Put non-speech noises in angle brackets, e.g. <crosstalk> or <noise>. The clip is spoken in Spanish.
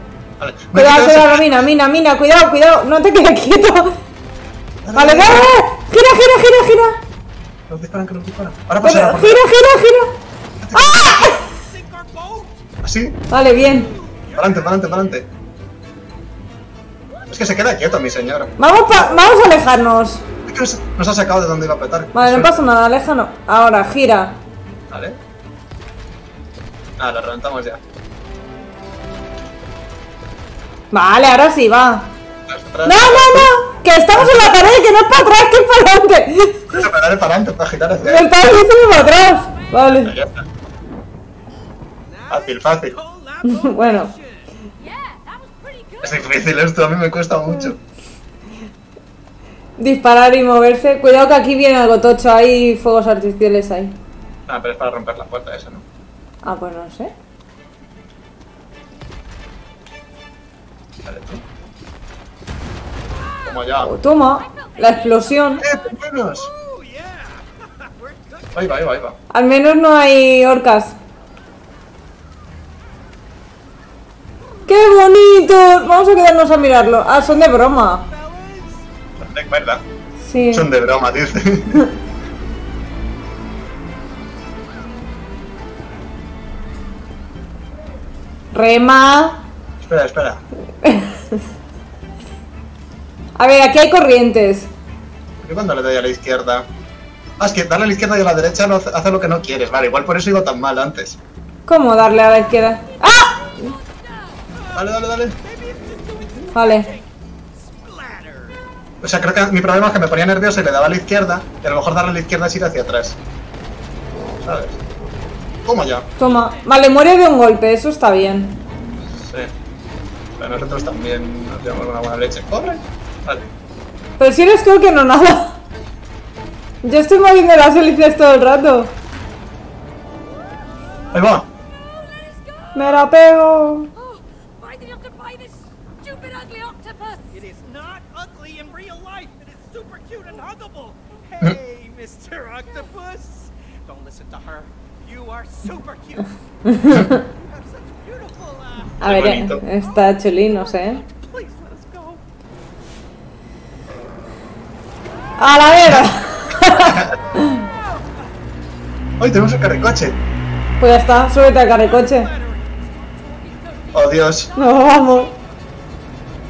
Vale. Cuidado, cuidado, mina, mina, mina, cuidado, cuidado, no te quedes quieto. Vale, dale, gira, gira, gira, gira. Nos disparan, que nos disparan. Ahora pasará gira, gira, gira. ¡Ah! Así. Vale, bien. Para adelante, para adelante, para adelante. Es que se queda quieto, mi señora. Vamos, pa- vamos a alejarnos. Es que nos, nos ha sacado de donde iba a petar. Vale, no pasa nada, aléjanos. Ahora, gira. Vale. Ah, lo reventamos ya. Vale, ahora sí, va. No, no, no, que estamos en la pared, que no es para atrás, que es para adelante. Para dale para adelante, para girar hacia Me ahí. estás diciendo para atrás. Vale. Ya está. Fácil, fácil. <laughs> Bueno. Es difícil esto, a mí me cuesta mucho. disparar y moverse. Cuidado que aquí viene algo tocho, hay fuegos artificiales ahí. Ah, pero es para romper la puerta esa, ¿no? Ah, pues no sé. Vale, tú. Como ya. Oh, toma, la explosión. ¡Eh, pingüinos! Ahí va, ahí va, ahí va. Al menos no hay orcas. ¡Qué bonitos! Vamos a quedarnos a mirarlo. Ah, son de broma. Es verdad. Sí. Son de broma, dice. <laughs> Rema. espera, espera. <laughs> A ver, aquí hay corrientes. Yo cuando le doy a la izquierda. Ah, es que darle a la izquierda y a la derecha no hace, hace lo que no quieres. Vale, igual por eso iba tan mal antes. ¿Cómo darle a la izquierda? ¡Ah! Dale, dale, dale. Vale. O sea, creo que mi problema es que me ponía nervioso y le daba a la izquierda. Y a lo mejor darle a la izquierda es ir hacia atrás. ¿Sabes? ¿Cómo ya? Toma. Vale, muere de un golpe, eso está bien. Sí. Pero nosotros también nos llevamos una buena leche. ¡Corre! Vale. Pero si eres tú que no nada. Yo estoy moviendo las hélices todo el rato. Ahí va. Me la pego. Oh. Hey, Mr. Octopus. Don't listen to her. <laughs> A ver, eh, está chulín, no sé. ¡A la vera! <laughs> ¡Hoy tenemos un carricoche! Pues ya está, súbete al carricoche. ¡Oh, Dios! No, vamos.